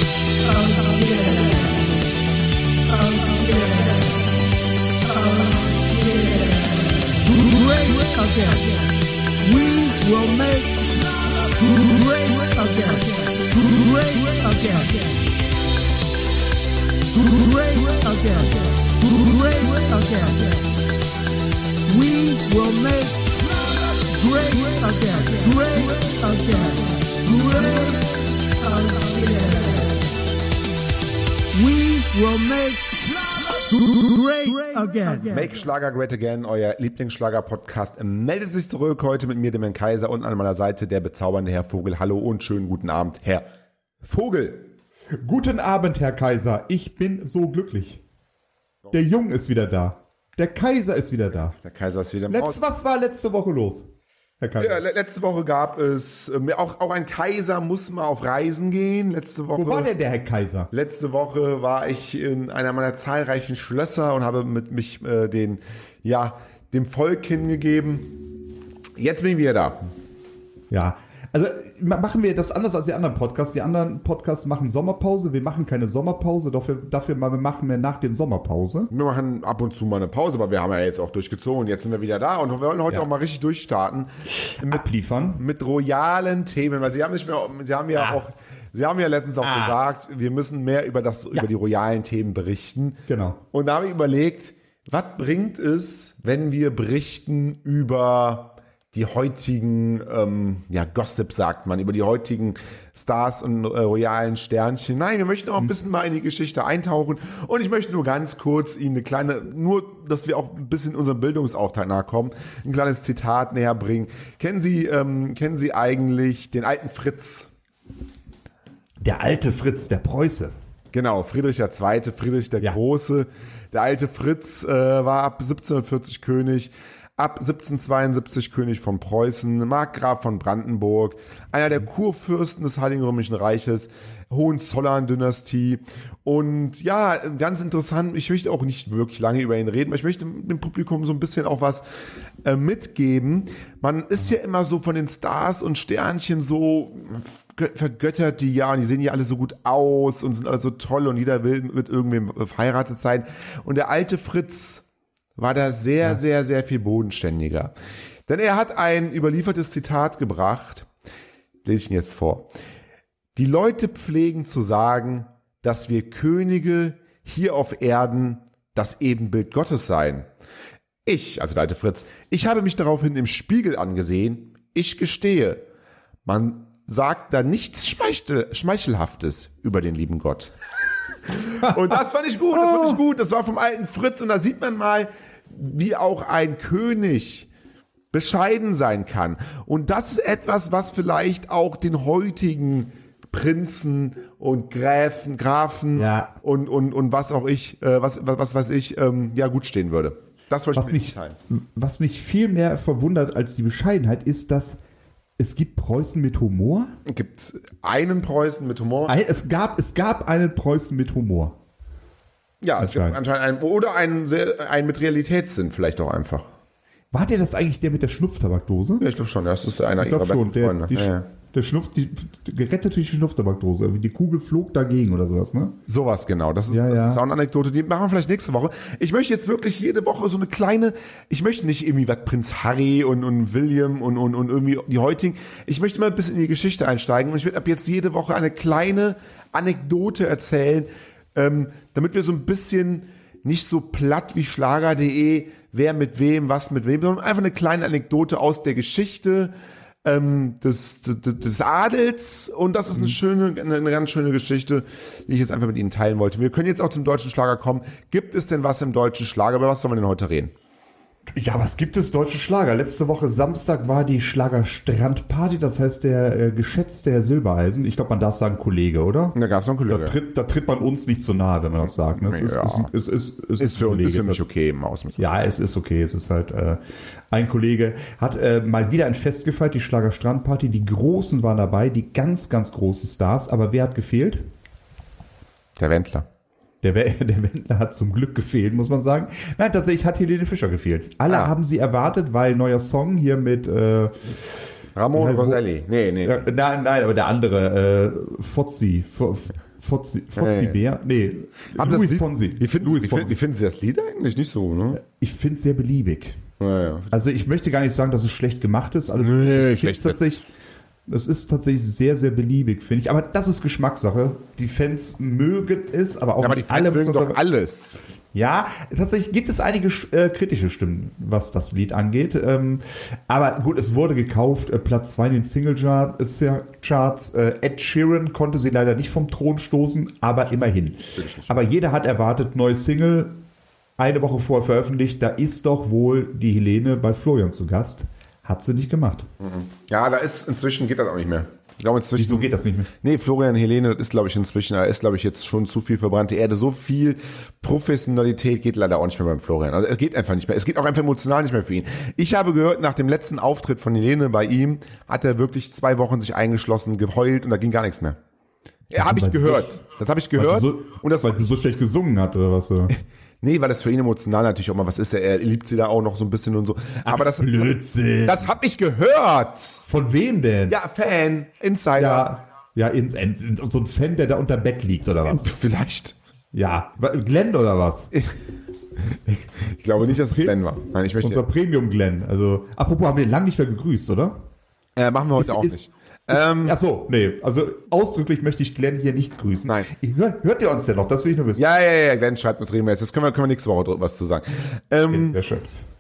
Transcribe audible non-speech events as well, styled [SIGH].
Again. Great again. We will make great again. Great again. Great again. Great again. We will make great again. Great again. Great again. We will make great again. Make Schlager Great Again, euer Lieblingsschlager-Podcast, meldet sich zurück heute mit mir, dem Herrn Kaiser, und an meiner Seite der bezaubernde Herr Vogel. Hallo und schönen guten Abend, Herr Vogel. Guten Abend, Herr Kaiser. Ich bin so glücklich. Der Jung ist wieder da. Der Kaiser ist wieder da. Der Kaiser ist wieder im Letz, was war letzte Woche los, Herr Kaiser? Ja, le- letzte Woche gab es, ähm, auch, auch ein Kaiser muss mal auf Reisen gehen. Letzte Woche. Wo war denn der Herr Kaiser? Letzte Woche war ich in einer meiner zahlreichen Schlösser und habe mit mich äh, den, ja, dem Volk hingegeben. Jetzt bin ich wieder da. Ja. Also äh, ma- machen wir das anders als die anderen Podcasts. Die anderen Podcasts machen Sommerpause. Wir machen keine Sommerpause. Dafür, dafür mal- machen wir nach den Sommerpause. Wir machen ab und zu mal eine Pause, aber wir haben ja jetzt auch durchgezogen. Jetzt sind wir wieder da und wir wollen heute Ja. auch mal richtig durchstarten Abliefern. mit royalen Themen, weil sie haben nicht mehr, sie haben ja Ah. auch, sie haben ja letztens auch gesagt, wir müssen mehr über das, über die royalen Themen berichten. Genau. Und da habe ich überlegt, was bringt es, wenn wir berichten über die heutigen, ähm, ja, Gossip sagt man, über die heutigen Stars und äh, royalen Sternchen. Nein, wir möchten auch ein bisschen mal in die Geschichte eintauchen. Und ich möchte nur ganz kurz Ihnen eine kleine, nur, dass wir auch ein bisschen unserem Bildungsauftrag nachkommen, ein kleines Zitat näher bringen. Kennen Sie, ähm, kennen Sie eigentlich den alten Fritz? Der alte Fritz, der Preuße. Genau, Friedrich II., Friedrich der Ja. Große. Der alte Fritz äh, war ab 1740 König, ab 1772 König von Preußen, Markgraf von Brandenburg, einer der Kurfürsten des Heiligen Römischen Reiches, Hohenzollern-Dynastie. Und ja, ganz interessant, ich möchte auch nicht wirklich lange über ihn reden, aber ich möchte dem Publikum so ein bisschen auch was äh, mitgeben. Man ist ja immer so von den Stars und Sternchen so ver- vergöttert die ja und die sehen ja alle so gut aus und sind alle so toll und jeder will mit irgendwem verheiratet sein. Und der alte Fritz war da sehr, sehr, sehr viel bodenständiger. Denn er hat ein überliefertes Zitat gebracht, lese ich ihn jetzt vor. Die Leute pflegen zu sagen, dass wir Könige hier auf Erden das Ebenbild Gottes seien. Ich, also der alte Fritz, ich habe mich daraufhin im Spiegel angesehen. Ich gestehe, man sagt da nichts Schmeichel, Schmeichelhaftes über den lieben [LAUGHS] Gott. Und das fand ich gut, das fand ich gut. Das war vom alten Fritz und da sieht man mal, wie auch ein König bescheiden sein kann. Und das ist etwas, was vielleicht auch den heutigen Prinzen und Gräfen, Grafen Ja. und, und, und was auch ich, äh, was, was, was weiß ich, ähm, ja gut stehen würde. Das wollte Was ich nicht mich, teilen. was mich viel mehr verwundert als die Bescheidenheit ist, dass es gibt Preußen mit Humor. Es gibt einen Preußen mit Humor. Ein, es, gab, es gab einen Preußen mit Humor. ja, es gibt anscheinend. anscheinend einen. Oder einen, sehr, einen mit Realitätssinn vielleicht auch einfach. War der das eigentlich der mit der Schnupftabakdose? Ja, ich glaube schon, das ist einer Ich ihrer glaube schon. besten Der, Freunde. die, ja, ja. der Schnupf, die, die gerettete Schnupftabakdose. Irgendwie Die Kugel flog dagegen oder sowas, ne? Sowas genau. Das ist, Ja, das ja. ist auch eine Anekdote, die machen wir vielleicht nächste Woche. Ich möchte jetzt wirklich jede Woche so eine kleine, ich möchte nicht irgendwie was Prinz Harry und, und William und, und, und irgendwie die heutigen. Ich möchte mal ein bisschen in die Geschichte einsteigen und ich werde ab jetzt jede Woche eine kleine Anekdote erzählen, ähm, damit wir so ein bisschen nicht so platt wie Schlager.de, wer mit wem, was mit wem, sondern einfach eine kleine Anekdote aus der Geschichte des, des, des Adels und das ist Mhm. eine schöne, eine, eine ganz schöne Geschichte, die ich jetzt einfach mit Ihnen teilen wollte. Wir können jetzt auch zum deutschen Schlager kommen. Gibt es denn was im deutschen Schlager? Über was sollen wir denn heute reden? Ja, was gibt es deutsche Schlager? Letzte Woche Samstag war die Schlagerstrandparty, das heißt der äh, geschätzte Herr Silbereisen. Ich glaube, man darf sagen Kollege, oder? Da gab es noch einen Da, Kollege. tritt, da tritt man uns nicht zu nahe, wenn man das sagt. Ne? Es ist, Ja. ist, ist, ist, ist, Ist für, ein uns, ist Kollege. für mich okay im Ausmaß. Ja, es ist okay. Es ist halt äh, ein Kollege hat äh, mal wieder ein Fest gefeiert, die Schlagerstrandparty. Die Großen waren dabei, die ganz, ganz großen Stars. Aber wer hat gefehlt? Der Wendler. Der, We- [LAUGHS] der Wendler hat zum Glück gefehlt, muss man sagen. Nein, tatsächlich hat Helene Fischer gefehlt. Alle Ah. haben sie erwartet, weil neuer Song hier mit äh, Ramon Ja, wo- Roselli. Nee, nee. Ja, nein, nein, aber der andere, äh, Fozzi, Fo- Fozzi, Fozzi Hey. Bär, nee, Haben Luis das, Fonsi. Wie finden, Luis wie, finden, Fonsi. wie finden Sie das Lied eigentlich? Nicht so, ne? Ich finde es sehr beliebig. Naja. Also ich möchte gar nicht sagen, dass es schlecht gemacht ist. Alles Nee, gibt's schlecht tatsächlich. Das ist tatsächlich sehr, sehr beliebig, finde ich. Aber das ist Geschmackssache. Die Fans mögen es, aber auch Aber die nicht Fans mögen muss man doch sagen. alles. Ja, tatsächlich gibt es einige äh, kritische Stimmen, was das Lied angeht. Ähm, aber gut, es wurde gekauft. Äh, Platz 2 in den Single-Charts. Äh, Charts. äh, Ed Sheeran konnte sie leider nicht vom Thron stoßen, aber immerhin. Aber jeder hat erwartet, neue Single, eine Woche vorher veröffentlicht. Da ist doch wohl die Helene bei Florian zu Gast. Hat sie nicht gemacht. Ja, da ist, inzwischen geht das auch nicht mehr. Ich glaube, inzwischen. Wieso geht das nicht mehr? Nee, Florian Helene, das ist, glaube ich, inzwischen, da ist, glaube ich, jetzt schon zu viel verbrannte Erde. So viel Professionalität geht leider auch nicht mehr beim Florian. Also es geht einfach nicht mehr. Es geht auch einfach emotional nicht mehr für ihn. Ich habe gehört, nach dem letzten Auftritt von Helene bei ihm, hat er wirklich zwei Wochen sich eingeschlossen, geheult und da ging gar nichts mehr. Ja, habe ich Weil sie gehört. Das habe ich gehört. So, und das weil sie so schlecht gesungen hat oder was? oder? Nee, weil das für ihn emotional natürlich auch mal was ist. Er, er liebt sie da auch noch so ein bisschen und so. Aber [LAUGHS] das, Blödsinn. das habe ich gehört. Von wem denn? Ja, Fan, Insider. Ja, ja ins, ins, ins, so ein Fan, der da unterm Bett liegt oder was? Pff, Vielleicht. Ja, Wa- Glenn oder was? Ich glaube nicht, dass es Okay. Ben war. Nein, ich möchte. Unser Premium Glenn. Also, apropos, haben wir lange nicht mehr gegrüßt, oder? Äh, machen wir heute Ist- auch ist- nicht. Ähm. Ach so, nee. Also ausdrücklich möchte ich Glenn hier nicht grüßen. Nein. Ich, hör, hört ihr uns denn noch? Das will ich nur wissen. Ja, ja, ja, Glenn schreibt uns regelmäßig. Das können wir, können wir nächste Woche drü- was zu sagen. Ähm, Sehr schön.